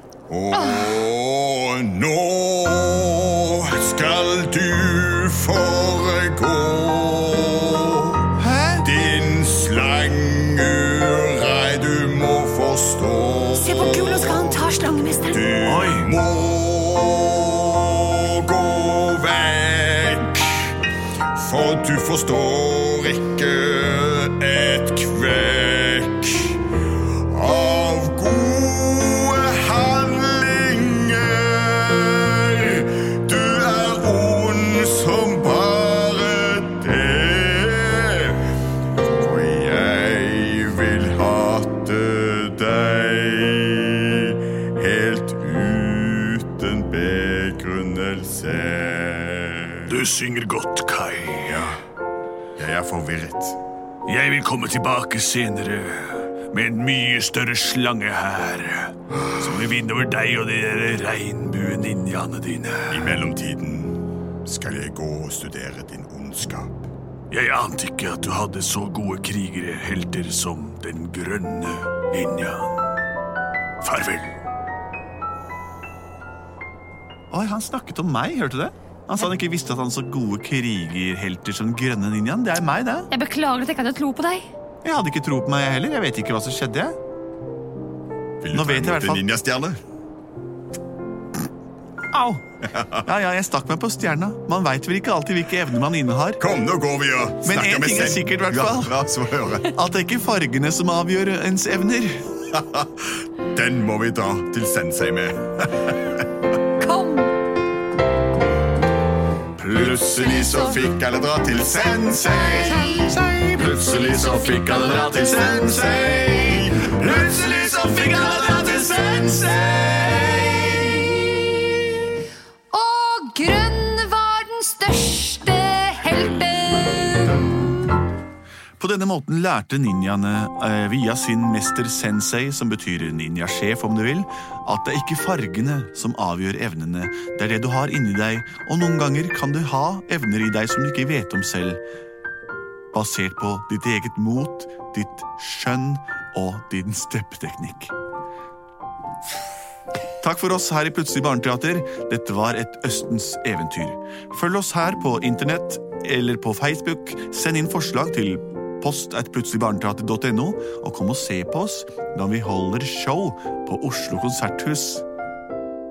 Og nå skal du foregå. Hæ? Din slangeurei, du må forstå. Se på Gulo, skal han ta Du slangemesteren? må gå vekk, for du forstår ikke et kvekk av gode handlinger. Du er ond som bare det. For jeg vil hate deg helt uten begrunnelse. Du synger godt, Kai. Ja, jeg er forvirret. Jeg vil komme tilbake senere med en mye større slange her. Som vil vinne over deg og de der regnbue-ninjaene dine. I mellomtiden skal jeg gå og studere din ondskap. Jeg ante ikke at du hadde så gode krigere, helter som den grønne ninjaen. Farvel. Oi, han snakket om meg, hørte du det? Han sa han ikke visste at han så gode krigerhelter som den grønne ninjaen. Det er meg, det. Jeg beklager at jeg ikke hadde tro på deg. Jeg hadde ikke tro på meg, jeg heller. Jeg vet ikke hva som skjedde. jeg. Vil du Nå ta vet jeg i hvert imot fall- en ninjastjerne? Au! Ja, ja, jeg stakk meg på stjerna. Man veit vel ikke alltid hvilke evner man innehar. Kom, nå går vi og Men snakker en med ting er selv. sikkert i hvert fall. Ja, la oss få høre. At det ikke er fargene som avgjør ens evner. Den må vi dra til sensei med. Kom! Plutselig så fikk alle dra til sensei. Plutselig så fikk alle dra til sensei. Plutselig så fikk alle dra til sensei. Og grønn var den største helten. På denne måten lærte ninjaene eh, via sin mester sensei, som betyr ninjasjef om du vil, at det er ikke fargene som avgjør evnene. Det er det du har inni deg, og noen ganger kan du ha evner i deg som du ikke vet om selv. Basert på ditt eget mot, ditt skjønn og din steppeteknikk. Takk for oss her i Plutselig barneteater. Dette var et Østens eventyr. Følg oss her på internett eller på Facebook. Send inn forslag til post at plutseligbarneteater.no, og kom og se på oss når vi holder show på Oslo Konserthus.